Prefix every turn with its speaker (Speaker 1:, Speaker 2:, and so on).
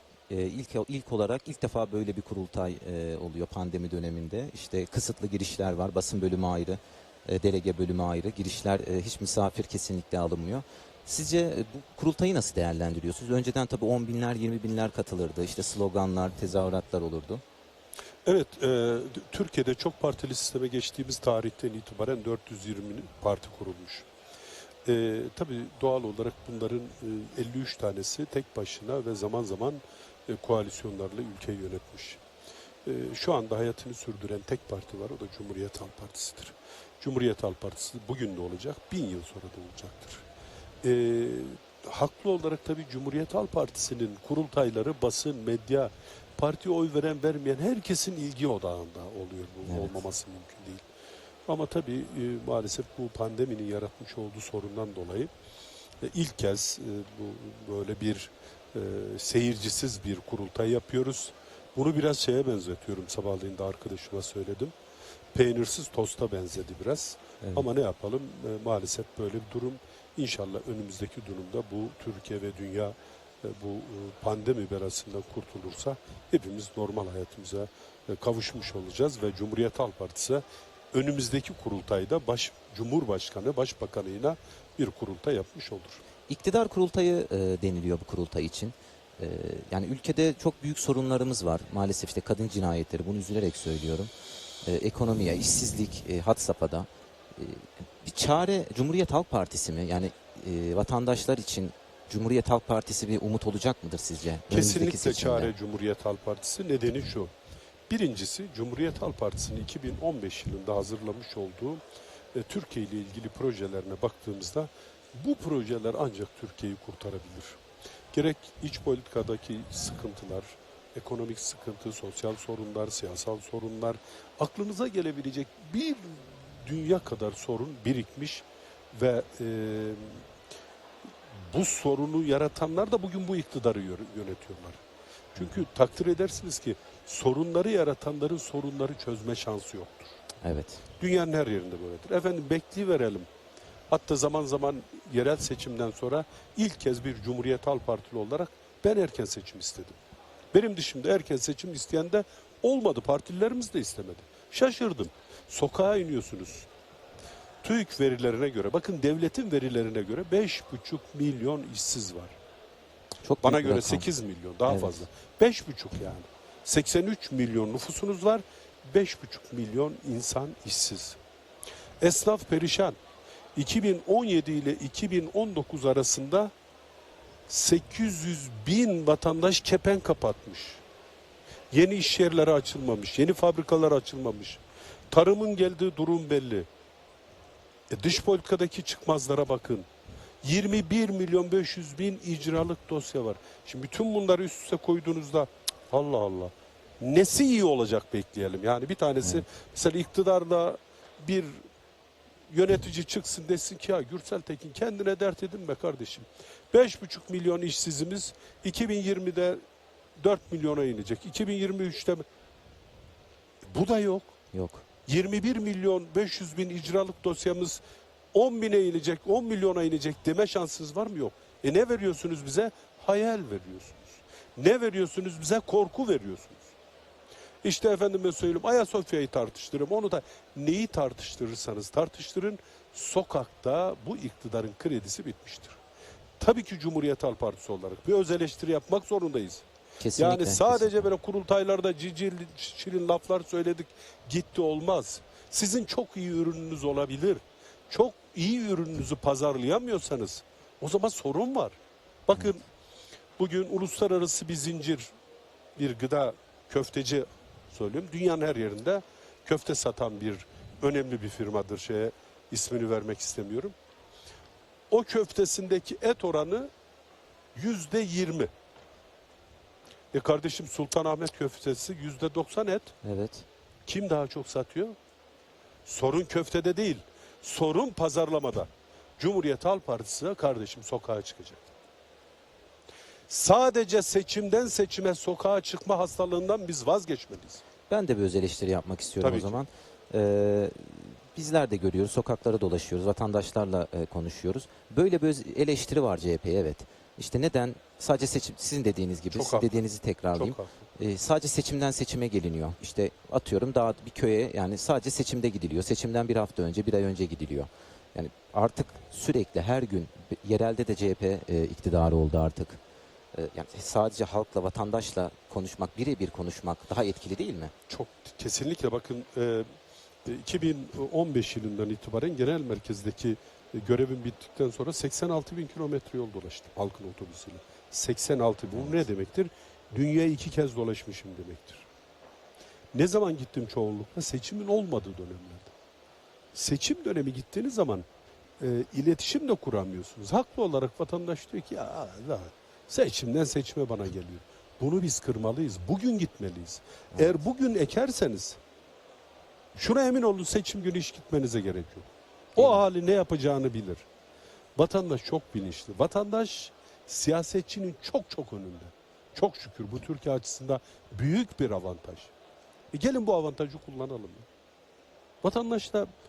Speaker 1: Ee, ilk ilk olarak ilk defa böyle bir kurultay e, oluyor pandemi döneminde. İşte kısıtlı girişler var, basın bölümü ayrı, e, delege bölümü ayrı. Girişler e, hiç misafir kesinlikle alınmıyor. Sizce e, bu kurultayı nasıl değerlendiriyorsunuz? Önceden tabii 10 binler, 20 binler katılırdı. İşte sloganlar, tezahüratlar olurdu.
Speaker 2: Evet, e, Türkiye'de çok partili sisteme geçtiğimiz tarihten itibaren 420 parti kurulmuş. E, tabii doğal olarak bunların e, 53 tanesi tek başına ve zaman zaman e, koalisyonlarla ülkeyi yönetmiş. E, şu anda hayatını sürdüren tek parti var, o da Cumhuriyet Halk Partisi'dir. Cumhuriyet Halk Partisi bugün de olacak, bin yıl sonra da olacaktır. E, haklı olarak tabii Cumhuriyet Halk Partisi'nin kurultayları, basın, medya, partiye oy veren vermeyen herkesin ilgi odağında oluyor. Bu
Speaker 1: Evet.
Speaker 2: olmaması mümkün değil. Ama tabii e, maalesef bu pandeminin yaratmış olduğu sorundan dolayı e, ilk kez e, bu böyle bir e, seyircisiz bir kurultay yapıyoruz. Bunu biraz şeye benzetiyorum sabahleyin de arkadaşıma söyledim. Peynirsiz tosta benzedi biraz.
Speaker 1: Evet.
Speaker 2: Ama ne yapalım e, maalesef böyle bir durum. İnşallah önümüzdeki durumda bu Türkiye ve dünya e, bu e, pandemi belasından kurtulursa hepimiz normal hayatımıza e, kavuşmuş olacağız ve Cumhuriyet Halk Partisi önümüzdeki kurultayda baş Cumhurbaşkanı, Başbakanıyla bir kurultay yapmış olur.
Speaker 1: İktidar kurultayı e, deniliyor bu kurultay için. E, yani ülkede çok büyük sorunlarımız var. Maalesef işte kadın cinayetleri bunu üzülerek söylüyorum. E, ekonomiye, işsizlik e, had safhada. Bir çare Cumhuriyet Halk Partisi mi? Yani e, vatandaşlar için Cumhuriyet Halk Partisi bir umut olacak mıdır sizce?
Speaker 2: Kesinlikle çare Cumhuriyet Halk Partisi. Nedeni şu. Birincisi Cumhuriyet Halk Partisi'nin 2015 yılında hazırlamış olduğu e, Türkiye ile ilgili projelerine baktığımızda bu projeler ancak Türkiye'yi kurtarabilir. Gerek iç politikadaki sıkıntılar, ekonomik sıkıntı, sosyal sorunlar, siyasal sorunlar, aklınıza gelebilecek bir dünya kadar sorun birikmiş ve e, bu sorunu yaratanlar da bugün bu iktidarı yö- yönetiyorlar. Çünkü takdir edersiniz ki sorunları yaratanların sorunları çözme şansı yoktur.
Speaker 1: Evet.
Speaker 2: Dünyanın her yerinde böyledir. Efendim bekleyiverelim. Hatta zaman zaman yerel seçimden sonra ilk kez bir Cumhuriyet Halk Partili olarak ben erken seçim istedim. Benim dışımda erken seçim isteyen de olmadı. Partililerimiz de istemedi. Şaşırdım. Sokağa iniyorsunuz. TÜİK verilerine göre, bakın devletin verilerine göre 5,5 milyon işsiz var.
Speaker 1: Çok
Speaker 2: Bana göre
Speaker 1: rakam.
Speaker 2: 8 milyon daha
Speaker 1: Evet.
Speaker 2: fazla. 5,5 yani. 83 milyon nüfusunuz var. 5,5 milyon insan işsiz. Esnaf perişan. 2017 ile 2019 arasında 800 bin vatandaş kepen kapatmış. Yeni iş yerleri açılmamış, yeni fabrikalar açılmamış. Tarımın geldiği durum belli. E dış politikadaki çıkmazlara bakın. 21 milyon 500 bin icralık dosya var. Şimdi bütün bunları üst üste koyduğunuzda Allah Allah. Nesi iyi olacak bekleyelim. Yani bir tanesi mesela iktidarda bir yönetici çıksın desin ki ya Gürsel Tekin kendine dert edin be kardeşim. 5,5 milyon işsizimiz 2020'de 4 milyona inecek. 2023'te mi? Bu da yok.
Speaker 1: Yok.
Speaker 2: 21 milyon 500 bin icralık dosyamız 10 bine inecek, 10 milyona inecek deme şansınız var mı? Yok. E ne veriyorsunuz bize? Hayal veriyorsunuz. Ne veriyorsunuz bize? Korku veriyorsunuz. İşte efendime söyleyeyim Ayasofya'yı tartıştırırım. Onu da neyi tartıştırırsanız tartıştırın. Sokakta bu iktidarın kredisi bitmiştir. Tabii ki Cumhuriyet Halk Partisi olarak bir öz eleştiri yapmak zorundayız.
Speaker 1: Kesinlikle.
Speaker 2: Yani sadece
Speaker 1: kesinlikle.
Speaker 2: böyle kurultaylarda cicil, şirin laflar söyledik gitti olmaz. Sizin çok iyi ürününüz olabilir. Çok iyi ürününüzü pazarlayamıyorsanız o zaman sorun var. Bakın bugün uluslararası bir zincir bir gıda köfteci söyleyeyim. Dünyanın her yerinde köfte satan bir önemli bir firmadır şeye ismini vermek istemiyorum. o köftesindeki et oranı yüzde yirmi. E kardeşim Sultanahmet köftesi yüzde doksan et.
Speaker 1: Evet.
Speaker 2: Kim daha çok satıyor? Sorun köftede değil. Sorun pazarlamada. Cumhuriyet Halk Partisi kardeşim sokağa çıkacak. Sadece seçimden seçime sokağa çıkma hastalığından biz vazgeçmeliyiz.
Speaker 1: Ben de bir öz eleştiri yapmak istiyorum
Speaker 2: Tabii
Speaker 1: o
Speaker 2: ki.
Speaker 1: zaman. Ee, bizler de görüyoruz, sokaklara dolaşıyoruz, vatandaşlarla e, konuşuyoruz. Böyle bir öz eleştiri var CHP'ye evet. İşte neden sadece seçim, sizin dediğiniz gibi,
Speaker 2: Çok
Speaker 1: siz
Speaker 2: haklı.
Speaker 1: dediğinizi tekrarlayayım.
Speaker 2: Çok haklı.
Speaker 1: Ee, sadece seçimden seçime geliniyor. İşte atıyorum daha bir köye yani sadece seçimde gidiliyor. Seçimden bir hafta önce, bir ay önce gidiliyor. Yani artık sürekli her gün yerelde de CHP e, iktidarı oldu artık. E, yani sadece halkla, vatandaşla konuşmak, birebir konuşmak daha etkili değil mi?
Speaker 2: Çok kesinlikle bakın e, 2015 yılından itibaren genel merkezdeki e, görevim bittikten sonra 86 bin kilometre yol dolaştım halkın otobüsüyle. 86 bu ne demektir? Dünyayı iki kez dolaşmışım demektir. Ne zaman gittim çoğunlukla? Seçimin olmadığı dönemlerde. Seçim dönemi gittiğiniz zaman e, iletişim de kuramıyorsunuz. Haklı olarak vatandaş diyor ki ya seçimden seçime bana geliyor. Bunu biz kırmalıyız. Bugün gitmeliyiz. Eğer bugün ekerseniz şuna emin olun seçim günü hiç gitmenize gerek yok. O
Speaker 1: mi?
Speaker 2: ahali ne yapacağını bilir. Vatandaş çok bilinçli. Vatandaş siyasetçinin çok çok önünde. Çok şükür bu Türkiye açısından büyük bir avantaj. E gelin bu avantajı kullanalım. Vatandaşla